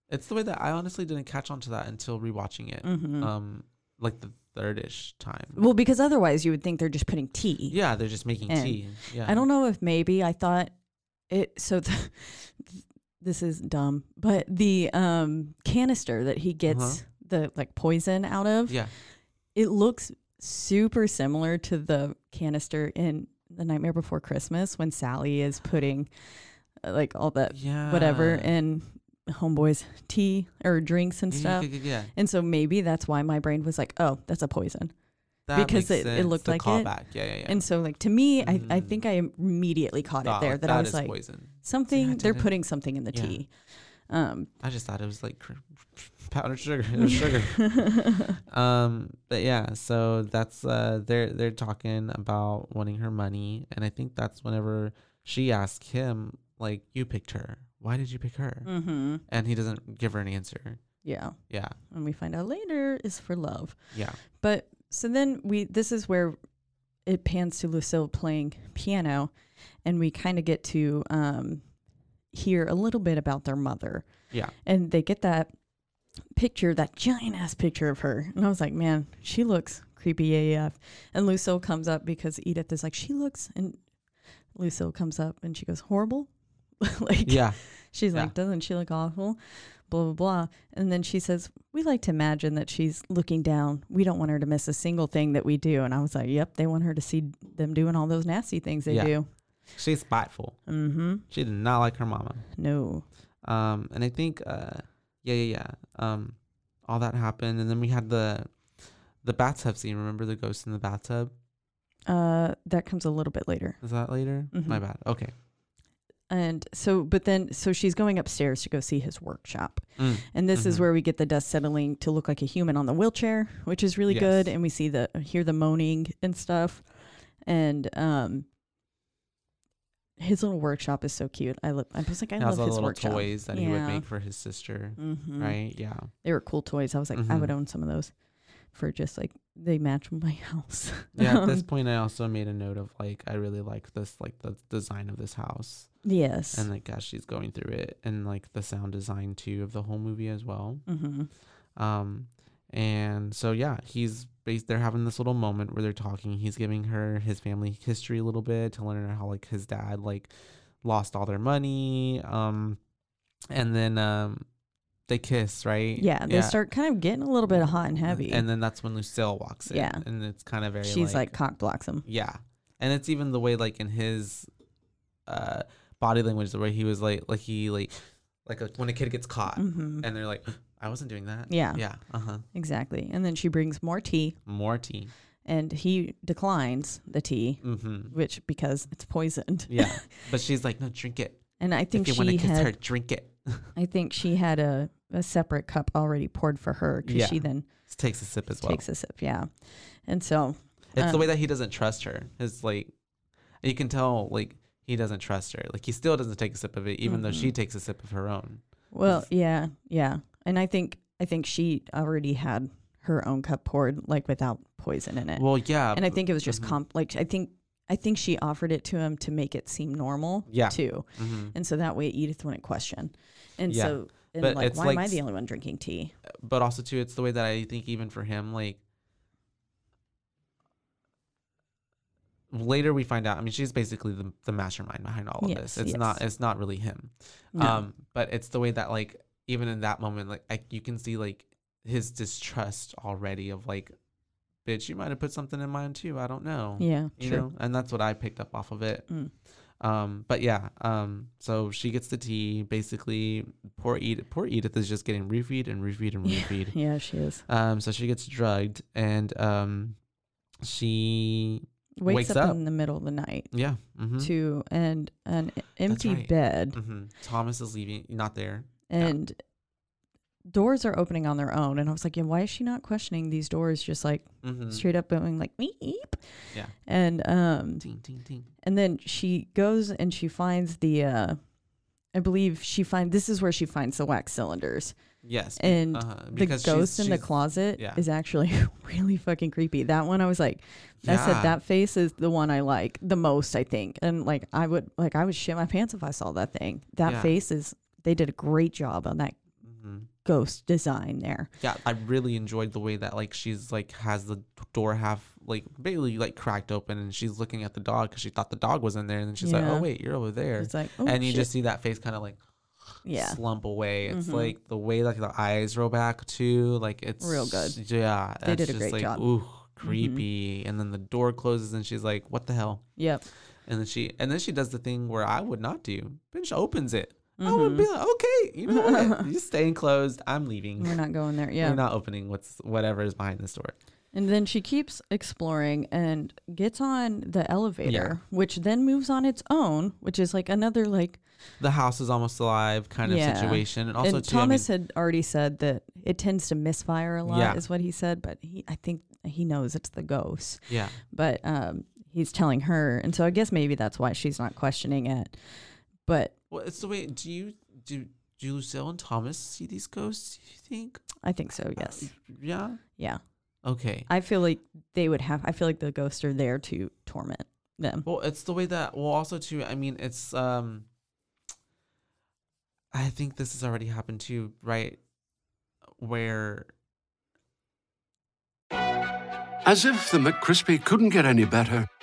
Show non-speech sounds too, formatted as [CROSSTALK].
It's the way that I honestly didn't catch on to that until rewatching it. Mhm. Um like the third-ish time. well, because otherwise you would think they're just putting tea. yeah, they're just making And tea. Yeah. I don't know if maybe I thought it. So th- this is dumb, but the um, canister that he gets Uh-huh. the like poison out of, Yeah. it looks super similar to the canister in The Nightmare Before Christmas when Sally is putting uh, like all that Yeah. whatever in homeboy's tea or drinks and Yeah, stuff. Yeah, yeah, yeah. And so maybe that's why my brain was like, oh, that's a poison. That Because makes it- it sense, looked the like it, callback. Yeah, yeah, yeah. And so, like to me, I, I Mm. think I immediately caught Thought, it there like, that, I was is like, poison. [LAUGHS] something I they're didn't- putting something in the yeah. tea. Um, [LAUGHS] I just thought it was like [LAUGHS] cr- powdered sugar, it was sugar. um, but yeah, so that's uh, they're they're talking about wanting her money, and I think that's whenever she asks him, like, you picked her. Why did you pick her? mm-hmm. And he doesn't give her an answer. Yeah, Yeah, and we find out later is for love. [LAUGHS] yeah. But so then we this is where it pans to Lucille playing piano, and we kind of get to um, hear a little bit about their mother. Yeah. and they get that picture, that giant ass picture of her, and I was like, man, she looks creepy AF. And Lucille comes up because Edith is like, she looks, and Lucille comes up and she goes, horrible. [LAUGHS] like Yeah. She's Yeah. like, doesn't she look awful? Blah, blah, blah. And then she says, we like to imagine that she's looking down. We don't want her to miss a single thing that we do. And I was like, yep, they want her to see them doing all those nasty things they Yeah. do. She's spiteful. Mm-hmm. She did not like her mama. No. Um, and I think, uh, yeah, yeah, yeah. Um, all that happened, and then we had the the bathtub scene. Remember the ghost in the bathtub? Uh, that comes a little bit later. Is that later? My Mhm. bad. Okay. And so, but then, so she's going upstairs to go see his workshop. Mm. And this Mhm. is where we get the dust settling to look like a human on the wheelchair, which is really Yes. good. And we see the hear the moaning and stuff. And um, his little workshop is so cute. I love. I was like, I He has love all the his little workshop. toys that he would Yeah. make for his sister, Mhm. right? Yeah. They were cool toys. I was like, I Mhm. would own some of those for just like they match my [LAUGHS] house. Yeah. At this [LAUGHS] Um, point, I also made a note of like, I really like this, like the design of this house, yes. and like as she's going through it, and like the sound design too of the whole movie as well. mm-hmm. Um, and so yeah, he's bas They're having this little moment where they're talking. He's giving her his family history a little bit, telling her how like his dad like lost all their money. Um, and then um, they kiss, right? Yeah, they start kind of getting a little bit hot and heavy. And then that's when Lucille walks in. Yeah. and it's kind of very. she's like, cock blocks him. yeah, and it's even the way like in his, uh, body language, the way he was like, like he like, like, like when a kid gets caught, hmm and they're like, I wasn't doing that. Yeah. Yeah. Uh huh. Exactly. And then she brings more tea, More tea. and he declines the tea. [LAUGHS] Mm-hmm. which because it's poisoned. Yeah, but she's like, no, drink it. And I think if you want to she kiss had her, drink it. [LAUGHS] I think she had a a separate cup already poured for her because Yeah, she then takes a sip as well. takes a sip. Yeah, and so It's the Um, way that he doesn't trust her. It's like you can tell like he doesn't trust her. Like he still doesn't take a sip of it, even though Mm-hmm. she takes a sip of her own. Well, Is- yeah, yeah, and I think I think she already had her own cup poured, like without poison in it, Well, yeah, and I think it was just mhm. comp. Like I think I think she offered it to him to make it seem normal, Yeah. too, hmm and so that way Edith wouldn't question, and Yeah, so and but like it's why like am I s- the only one drinking tea? but also too, it's the way that I think even for him, like later we find out. I mean, she's basically the, the mastermind behind all of Yes, this. It's not. yes. It's not really him. No. Um, but it's the way that like even in that moment, like I, you can see like his distrust already of like, bitch, you might have put something in mine too. I don't know. yeah, You true. know, and that's what I picked up off of it. Mm. Um, but yeah, um, so she gets the tea. Basically, poor Edith, poor Edith is just getting refeed and refeed [LAUGHS] and refeed. Yeah, she is. Um, so she gets drugged and um, she Wakes, Wakes up, up. in the middle of the night yeah. Mm-hmm. to and an e, empty right. bed, hmm Thomas is leaving, not there. and doors are opening on their own, and I was like, yeah, why is she not questioning these doors? Just like. Mm-hmm. straight up going like meep. Yeah. And um Ting, ting, ting. and then she goes and she finds the uh I believe she find this is where she finds the wax cylinders. Yes. be- And uh-huh, The she's- ghost in the she's- closet yeah. is actually [LAUGHS] really fucking creepy. That one I was like I Yeah. said that face is the one I like the most, I think. And like I would like I would shit my pants if I saw that thing. That Yeah. face is they did a great job on that Mhm. ghost design there. Yeah, I really enjoyed the way that like she's like has the door half like barely like cracked open, and she's looking at the dog because she thought the dog was in there, and then she's like, Yeah. "Oh wait, you're over there," It's like oh, and you shit. just see that face kind of like yeah. slump away. It's Mhm. like the way like the eyes roll back too, like it's Real good. Yeah, They it's did a just, great like, job. Mm-hmm. Ooh, creepy. And then the door closes, and she's like, "What the hell?" Yep. And then she and then she does the thing where I would not do. Bitch opens it. I Mm-hmm. would be like, "Okay, you know [LAUGHS] what? you stay enclosed. I'm leaving." We're not going there. we Mm, Yeah. are not opening what's whatever is behind this door. And then she keeps exploring and gets on the elevator, which then moves on its own, which is like another like. The house is almost alive kind of Yeah. situation, and also and too, I mean- Thomas had already said that it tends to misfire a lot, Yeah. is what he said. But he, I think he knows it's the ghost. yeah, But um, he's telling her, and so I guess maybe that's why she's not questioning it. But well, it's the way. Do you do do Lucille and Thomas see these ghosts? Do you think? Uh, I think so. Um, Yes. Yeah. yeah. Okay. I feel like they would have. I feel like the ghosts are there to torment them. Well, it's the way that. Well, also too. I mean, it's um. I think this has already happened too, right? Where As if the McCrispy couldn't get any better,